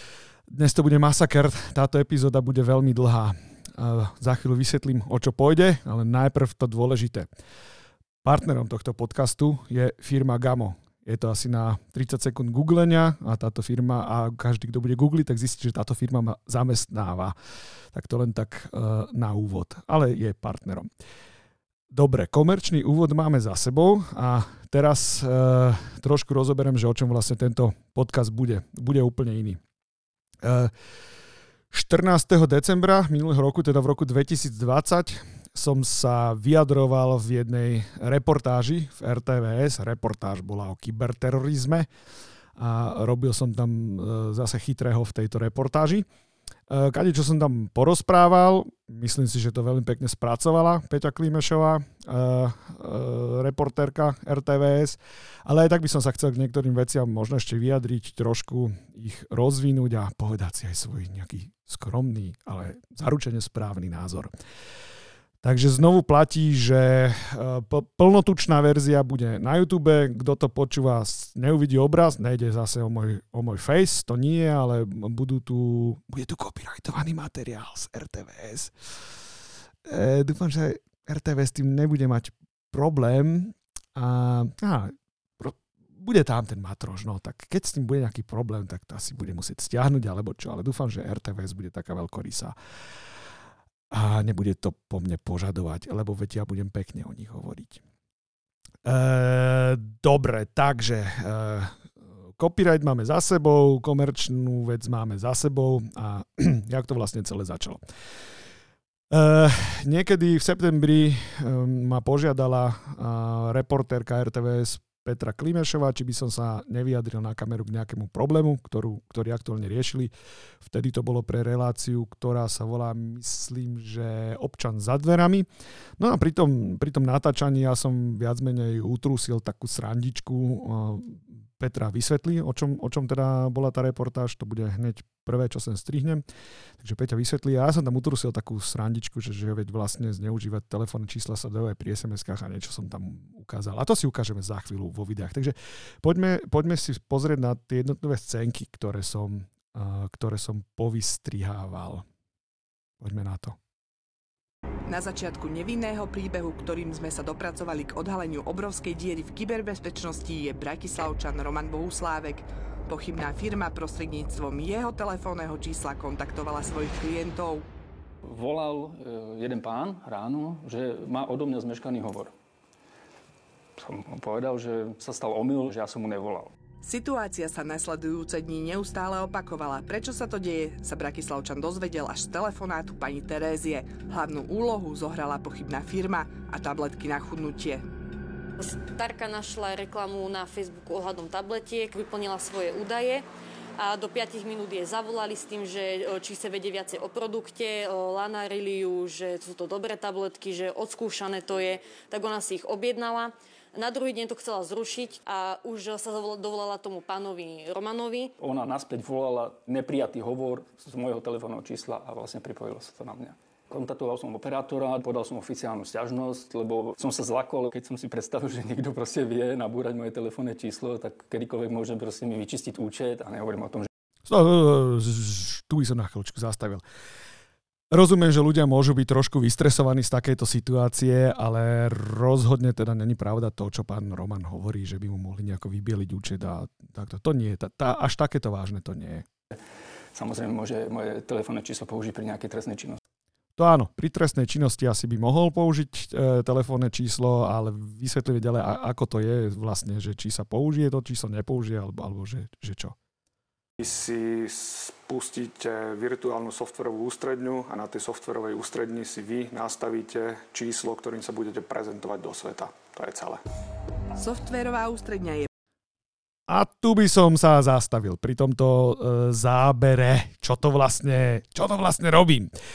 Dnes to bude masaker, táto epizóda bude veľmi dlhá. Za chvíľu vysvetlím, o čo pôjde, ale najprv to dôležité. Partnerom tohto podcastu je firma Gamo. Je to asi na 30 sekúnd googlenia a táto firma, a každý, kto bude googliť, tak zistí, že táto firma ma zamestnáva. Tak to len tak uh, na úvod. Ale je partnerom. Dobre, komerčný úvod máme za sebou a teraz e, trošku rozoberiem, že o čom vlastne tento podcast bude. Bude úplne iný. E, 14. decembra minulého roku, teda v roku 2020, som sa vyjadroval v jednej reportáži v RTVS. Reportáž bola o kyberterorizme a robil som tam e, zase chytrého v tejto reportáži. Eh, kade, čo som tam porozprával, myslím si, že to veľmi pekne spracovala Peťa Klímešová, uh, uh, reportérka RTVS, ale aj tak by som sa chcel k niektorým veciam možno ešte vyjadriť, trošku ich rozvinúť a povedať si aj svoj nejaký skromný, ale zaručene správny názor. Takže znovu platí, že e, plnotučná verzia bude na YouTube. Kto to počúva, neuvidí obraz, nejde zase o môj, o môj face, to nie, ale budú tu, bude tu copyrightovaný materiál z RTVS. E, dúfam, že RTVS tým nebude mať problém. A, a bude tam ten matrož, no tak keď s tým bude nejaký problém, tak to asi bude musieť stiahnuť alebo čo, ale dúfam, že RTVS bude taká veľkorysá a nebude to po mne požadovať, lebo veď ja budem pekne o nich hovoriť. E, dobre, takže e, copyright máme za sebou, komerčnú vec máme za sebou a jak to vlastne celé začalo. Uh, niekedy v septembri um, ma požiadala uh, reportérka RTVS Petra Klimešová, či by som sa nevyjadril na kameru k nejakému problému, ktorú, ktorý aktuálne riešili. Vtedy to bolo pre reláciu, ktorá sa volá, myslím, že občan za dverami. No a pri tom, pri tom natáčaní ja som viac menej utrúsil takú srandičku Petra vysvetlí, o čom, o čom teda bola tá reportáž, to bude hneď prvé, čo sem strihnem. Takže Peťa vysvetlí. A ja som tam utrusil takú srandičku, že, že veď vlastne zneužívať telefónne čísla sa dajú aj pri SMS-kách a niečo som tam ukázal. A to si ukážeme za chvíľu vo videách. Takže poďme, poďme si pozrieť na tie jednotlivé scénky, ktoré som, uh, ktoré som povystrihával. Poďme na to. Na začiatku nevinného príbehu, ktorým sme sa dopracovali k odhaleniu obrovskej diery v kyberbezpečnosti, je Bratislavčan Roman Bohuslávek. Pochybná firma prostredníctvom jeho telefónneho čísla kontaktovala svojich klientov. Volal e, jeden pán ráno, že má odo mňa zmeškaný hovor. Som mu povedal, že sa stal omyl, že ja som mu nevolal. Situácia sa nasledujúce dní neustále opakovala. Prečo sa to deje, sa Bratislavčan dozvedel až z telefonátu pani Terézie. Hlavnú úlohu zohrala pochybná firma a tabletky na chudnutie. Starka našla reklamu na Facebooku ohľadom tabletiek, vyplnila svoje údaje a do 5 minút je zavolali s tým, že či sa vedie viacej o produkte, lanarili ju, že sú to dobré tabletky, že odskúšané to je, tak ona si ich objednala. Na druhý deň to chcela zrušiť a už sa dovolala tomu pánovi Romanovi. Ona naspäť volala neprijatý hovor z môjho telefónneho čísla a vlastne pripojilo sa to na mňa. Kontaktoval som operátora, podal som oficiálnu stiažnosť, lebo som sa zlakol, keď som si predstavil, že niekto proste vie nabúrať moje telefónne číslo, tak kedykoľvek môže proste mi vyčistiť účet a nehovorím o tom, že... Tu by som na chvíľočku zastavil. Rozumiem, že ľudia môžu byť trošku vystresovaní z takejto situácie, ale rozhodne teda není pravda to, čo pán Roman hovorí, že by mu mohli nejako vybieliť účet a takto. To nie je, tá, tá, až takéto vážne to nie je. Samozrejme môže moje telefónne číslo použiť pri nejakej trestnej činnosti. To áno, pri trestnej činnosti asi by mohol použiť e, telefónne číslo, ale vysvetlíme ďalej, a, ako to je vlastne, že či sa použije to číslo, nepoužije, alebo, alebo že, že čo si spustíte virtuálnu softverovú ústredňu a na tej softverovej ústredni si vy nastavíte číslo, ktorým sa budete prezentovať do sveta. To je celé. Softverová ústredňa je a tu by som sa zastavil pri tomto e, zábere, čo to vlastne, čo to vlastne robím.